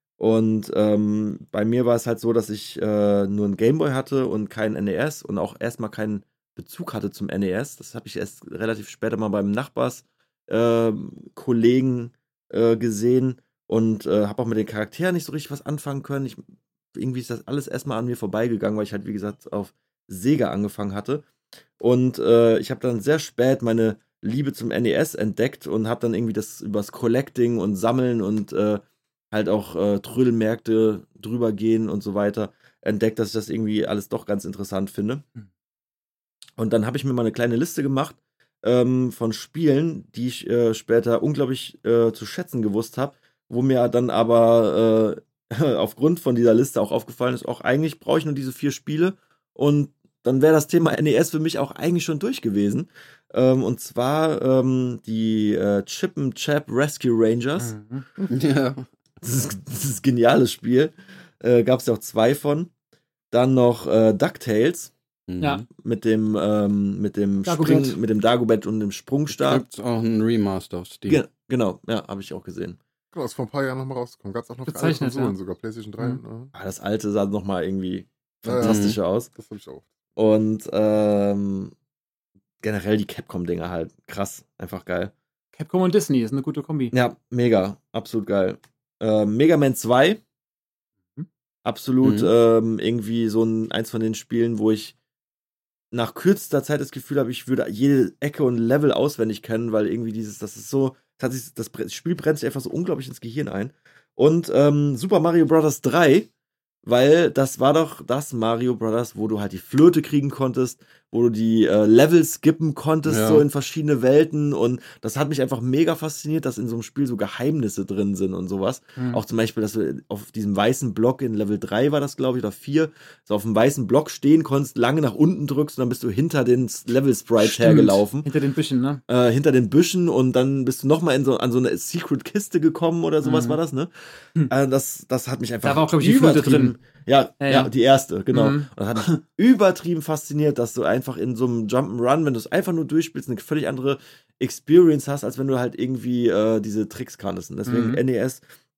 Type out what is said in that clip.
Und ähm, bei mir war es halt so, dass ich äh, nur ein Gameboy hatte und kein NES und auch erstmal keinen Bezug hatte zum NES. Das habe ich erst relativ später mal beim Nachbars ähm, Kollegen äh, gesehen und äh, habe auch mit den Charakteren nicht so richtig was anfangen können. Ich, irgendwie ist das alles erstmal an mir vorbeigegangen, weil ich halt, wie gesagt, auf Sega angefangen hatte. Und äh, ich habe dann sehr spät meine Liebe zum NES entdeckt und habe dann irgendwie das übers Collecting und Sammeln und äh, halt auch äh, Trödelmärkte drüber gehen und so weiter entdeckt, dass ich das irgendwie alles doch ganz interessant finde. Hm. Und dann habe ich mir mal eine kleine Liste gemacht ähm, von Spielen, die ich äh, später unglaublich äh, zu schätzen gewusst habe, wo mir dann aber äh, aufgrund von dieser Liste auch aufgefallen ist, auch eigentlich brauche ich nur diese vier Spiele und dann wäre das Thema NES für mich auch eigentlich schon durch gewesen. Ähm, und zwar ähm, die äh, Chip and Chap Rescue Rangers. Mhm. Ja. Das ist, das ist ein geniales Spiel. Äh, Gab es ja auch zwei von. Dann noch äh, DuckTales. Mhm. Ja. mit dem, ähm, mit dem Dagobert. Spring, mit dem Dagobert und dem Sprungstab. Gibt's auch ein Remaster auf Steam. Ge genau, ja, habe ich auch gesehen. Genau, ist vor ein paar Jahren nochmal rausgekommen. Gab es auch noch für alle Konsolen, ja. sogar PlayStation 3. Mhm. ne? Ah, das alte sah nochmal irgendwie Ja, ja. fantastischer aus. Das habe ich auch. Und ähm, generell die Capcom-Dinger halt krass, einfach geil. Capcom und Disney ist eine gute Kombi. Ja, mega, absolut geil. Ähm, Mega Man 2, Mhm. absolut Mhm. ähm, irgendwie so ein, eins von den Spielen, wo ich nach kürzester Zeit das Gefühl habe, ich würde jede Ecke und Level auswendig kennen, weil irgendwie dieses, das ist so, das, sich, das Spiel brennt sich einfach so unglaublich ins Gehirn ein. Und ähm, Super Mario Bros. 3, weil das war doch das Mario Bros., wo du halt die Flöte kriegen konntest, wo du die äh, Level skippen konntest, Ja. so in verschiedene Welten. Und das hat mich einfach mega fasziniert, dass in so einem Spiel so Geheimnisse drin sind und sowas. Mhm. Auch zum Beispiel, dass du auf diesem weißen Block in Level 3 war das, glaube ich, oder 4, so auf dem weißen Block stehen konntest, lange nach unten drückst und dann bist du hinter den Level-Sprites hergelaufen. Hinter den Büschen, ne? Äh, hinter den Büschen und dann bist du nochmal in so, an so eine Secret-Kiste gekommen oder sowas Mhm. war das, ne? Hm. Äh, das, das hat mich einfach Da war auch, glaub ich, die Flöte drin. Ja, Ja, ja, die erste, genau. Mhm. Und das hat mich übertrieben fasziniert, dass du einfach in so einem Jump'n'Run, wenn du es einfach nur durchspielst, eine völlig andere Experience hast, als wenn du halt irgendwie äh, diese Tricks kanntest. Und deswegen Mhm. NES